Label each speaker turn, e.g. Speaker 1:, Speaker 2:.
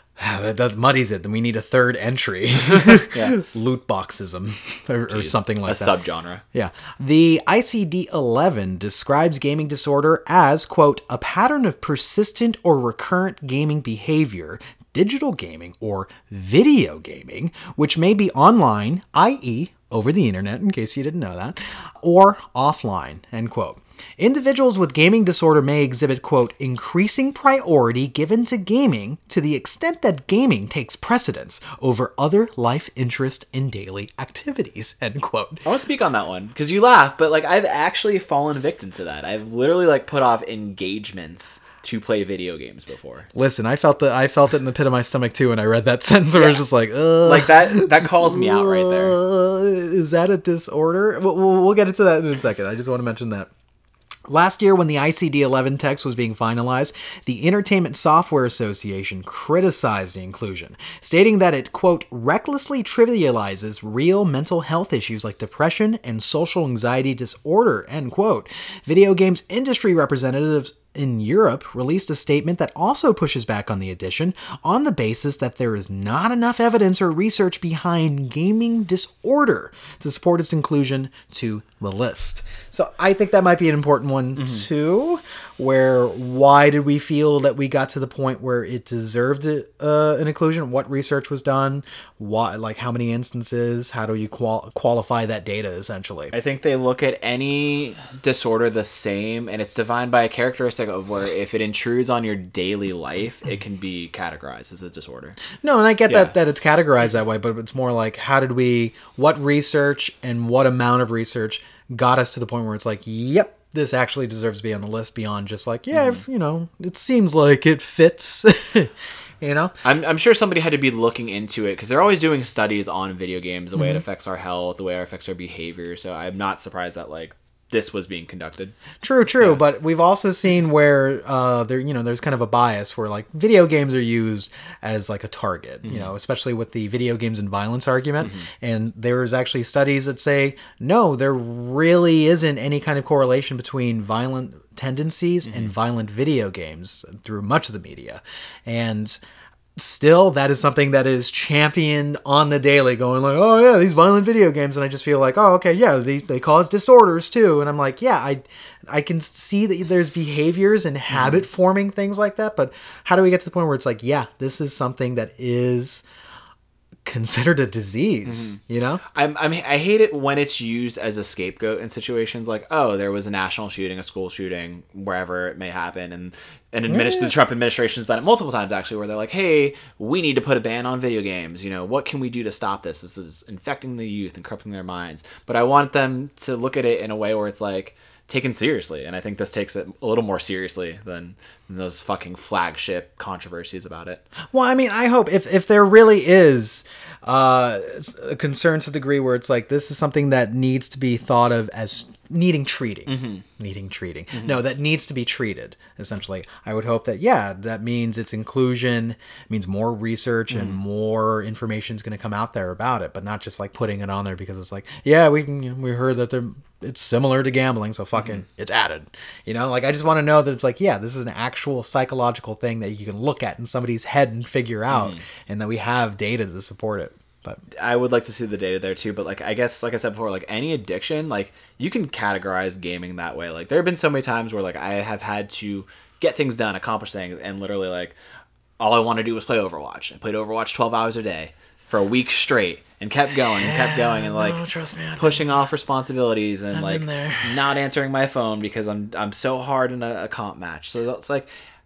Speaker 1: that, that muddies it. Then we need a third entry, loot boxism, or, or something like
Speaker 2: a
Speaker 1: that.
Speaker 2: subgenre.
Speaker 1: Yeah. The ICD 11 describes gaming disorder as, quote, a pattern of persistent or recurrent gaming behavior, digital gaming, or video gaming, which may be online, i.e., over the internet, in case you didn't know that, or offline, end quote. Individuals with gaming disorder may exhibit, quote, increasing priority given to gaming to the extent that gaming takes precedence over other life interest and daily activities, end quote.
Speaker 2: I want to speak on that one because you laugh, but like I've actually fallen victim to that. I've literally like put off engagements to play video games before.
Speaker 1: Listen, I felt the I felt it in the pit of my stomach too when I read that sentence. Where I was just like, Ugh,
Speaker 2: Like that that calls me out right there.
Speaker 1: uh, is that a disorder? We'll, we'll, we'll get into that in a second. I just want to mention that. Last year, when the ICD 11 text was being finalized, the Entertainment Software Association criticized the inclusion, stating that it, quote, recklessly trivializes real mental health issues like depression and social anxiety disorder, end quote. Video games industry representatives in Europe released a statement that also pushes back on the edition on the basis that there is not enough evidence or research behind gaming disorder to support its inclusion to the list. So I think that might be an important one too, where why did we feel that we got to the point where it deserved uh, an inclusion? What research was done? Why, like how many instances? How do you qual- qualify that data essentially?
Speaker 2: I think they look at any disorder the same, and it's defined by a characteristic of where if it intrudes on your daily life, it can be categorized as a disorder.
Speaker 1: No, and I get
Speaker 2: Yeah.
Speaker 1: that that it's categorized that way, but it's more like how did we what research and what amount of research got us to the point where it's like, yep, this actually deserves to be on the list beyond just like, yeah, if, you know, it seems like it fits. you know?
Speaker 2: I'm, I'm sure somebody had to be looking into it because they're always doing studies on video games, the way it affects our health, the way it affects our behavior. So I'm not surprised that like this was being conducted.
Speaker 1: True, true, but we've also seen where uh, there, you know, there's kind of a bias where like video games are used as like a target, you know, especially with the video games and violence argument. And there's actually studies that say no, there really isn't any kind of correlation between violent tendencies and violent video games through much of the media, and still that is something that is championed on the daily going like oh yeah these violent video games and i just feel like oh okay yeah they, they cause disorders too and i'm like yeah i i can see that there's behaviors and habit forming things like that but how do we get to the point where it's like yeah this is something that is considered a disease you know
Speaker 2: I'm, I'm I hate it when it's used as a scapegoat in situations like oh there was a national shooting, a school shooting, wherever it may happen, and and administ- the Trump administration's done it multiple times actually where they're like hey we need to put a ban on video games. You know what can we do to stop this? This is infecting the youth and corrupting their minds. But I want them to look at it in a way where it's like taken seriously, and I think this takes it a little more seriously than, than those fucking flagship controversies about it.
Speaker 1: Well, I mean, I hope if if there really is uh, s- a concern to the degree where it's like this is something that needs to be thought of as needing treating, needing treating. No, that needs to be treated. Essentially, I would hope that yeah, that means its inclusion means more research and more information is going to come out there about it, but not just like putting it on there because it's like yeah, we can- you know, we heard that there it's similar to gambling, so fucking it's added. You know, like I just want to know that it's like, yeah, this is an actual psychological thing that you can look at in somebody's head and figure out, and that we have data to support it. But
Speaker 2: I would like to see the data there too, but like I guess like I said before, like any addiction, like you can categorize gaming that way. Like there have been so many times where like I have had to get things done, accomplish things, and literally like all I want to do was play Overwatch. I played Overwatch twelve hours a day for a week straight and kept going and kept going and like
Speaker 1: trust me, I
Speaker 2: pushing off responsibilities and like
Speaker 1: been there.
Speaker 2: not answering my phone because I'm I'm so hard in a, a comp match. So it's like